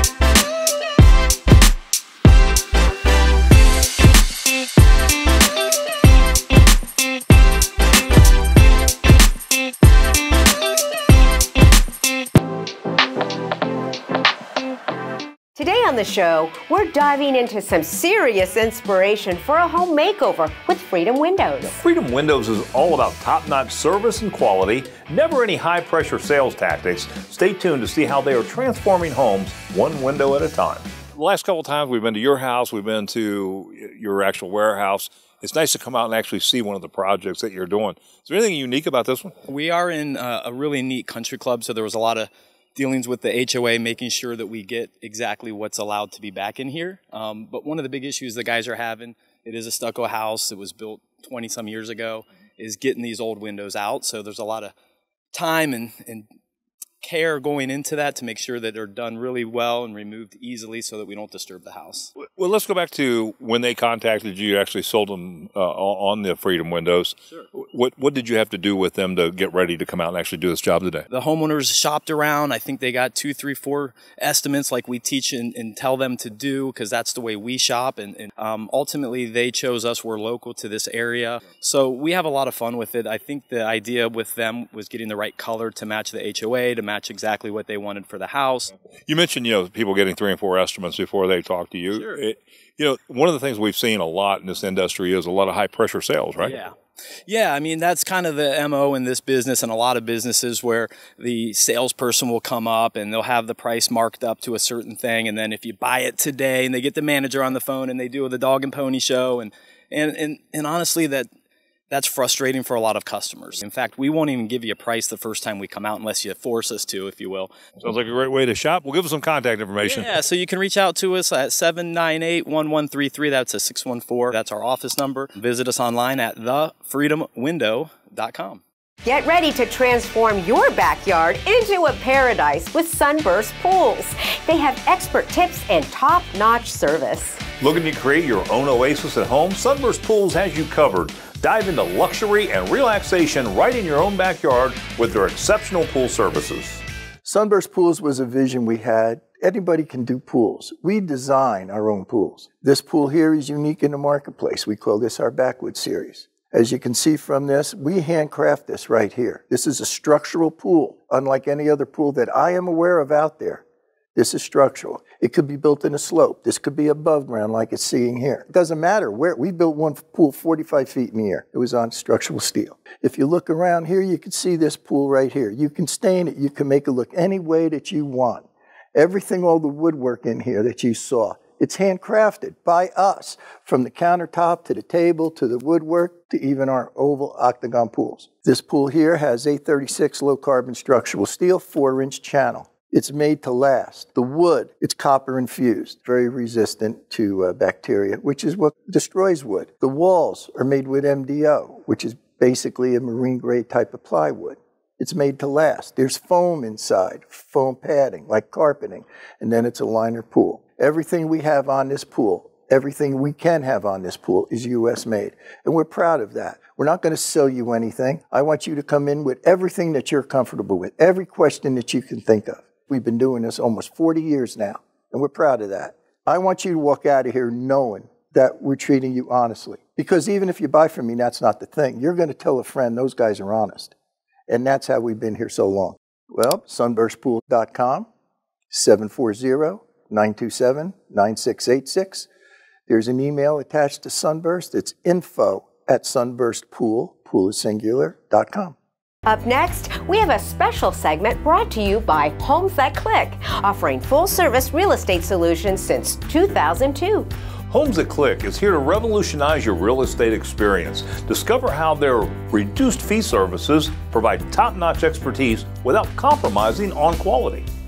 The show, we're diving into some serious inspiration for a home makeover with Freedom Windows. Freedom Windows is all about top-notch service and quality, never any high-pressure sales tactics. Stay tuned to see how they are transforming homes one window at a time. The last couple times we've been to your house, we've been to your actual warehouse. It's nice to come out and actually see one of the projects that you're doing. Is there anything unique about this one? We are in uh, a really neat country club, so there was a lot of dealings with the HOA, making sure that we get exactly what's allowed to be back in here. Um, but one of the big issues the guys are having, it is a stucco house. It was built 20 some years ago, is getting these old windows out. So there's a lot of time and, and care going into that to make sure that they're done really well and removed easily so that we don't disturb the house. Well, let's go back to when they contacted you. You actually sold them uh, on the Freedom Windows. Sure. What what did you have to do with them to get ready to come out and actually do this job today? The homeowners shopped around. I think they got two, three, four estimates like we teach and, and tell them to do because that's the way we shop. And, and um, ultimately, they chose us. We're local to this area. So we have a lot of fun with it. I think the idea with them was getting the right color to match the HOA, to match exactly what they wanted for the house. You mentioned, you know, people getting three and four estimates before they talk to you. Sure. It, you know, one of the things we've seen a lot in this industry is a lot of high pressure sales, right? Yeah. Yeah, I mean, that's kind of the MO in this business and a lot of businesses where the salesperson will come up and they'll have the price marked up to a certain thing. And then if you buy it today and they get the manager on the phone and they do the dog and pony show and, and, and, and honestly, that that's frustrating for a lot of customers. In fact, we won't even give you a price the first time we come out unless you force us to, if you will. Sounds like a great way to shop. We'll give us some contact information. Yeah, so you can reach out to us at 798-1133. That's a 614. That's our office number. Visit us online at thefreedomwindow.com. Get ready to transform your backyard into a paradise with Sunburst Pools. They have expert tips and top-notch service. Looking to create your own oasis at home? Sunburst Pools has you covered. Dive into luxury and relaxation right in your own backyard with their exceptional pool services. Sunburst Pools was a vision we had. Anybody can do pools. We design our own pools. This pool here is unique in the marketplace. We call this our Backwood series. As you can see from this, we handcraft this right here. This is a structural pool, unlike any other pool that I am aware of out there. This is structural. It could be built in a slope. This could be above ground like it's seeing here. It doesn't matter where. We built one pool 45 feet in the air. It was on structural steel. If you look around here, you can see this pool right here. You can stain it. You can make it look any way that you want. Everything, all the woodwork in here that you saw, it's handcrafted by us, from the countertop to the table to the woodwork to even our oval octagon pools. This pool here has A36 low carbon structural steel, 4 inch channel. It's made to last. The wood, it's copper infused, very resistant to uh, bacteria, which is what destroys wood. The walls are made with MDO, which is basically a marine grade type of plywood. It's made to last. There's foam inside, foam padding, like carpeting, and then it's a liner pool. Everything we have on this pool, everything we can have on this pool is US made. And we're proud of that. We're not going to sell you anything. I want you to come in with everything that you're comfortable with, every question that you can think of. We've been doing this almost 40 years now, and we're proud of that. I want you to walk out of here knowing that we're treating you honestly. Because even if you buy from me, that's not the thing. You're going to tell a friend those guys are honest. And that's how we've been here so long. Well, sunburstpool.com, 740 927 9686. There's an email attached to Sunburst. It's info at sunburstpool, pool is singular.com. Up next, we have a special segment brought to you by Homes That Click, offering full service real estate solutions since 2002. Homes That Click is here to revolutionize your real estate experience. Discover how their reduced fee services provide top notch expertise without compromising on quality.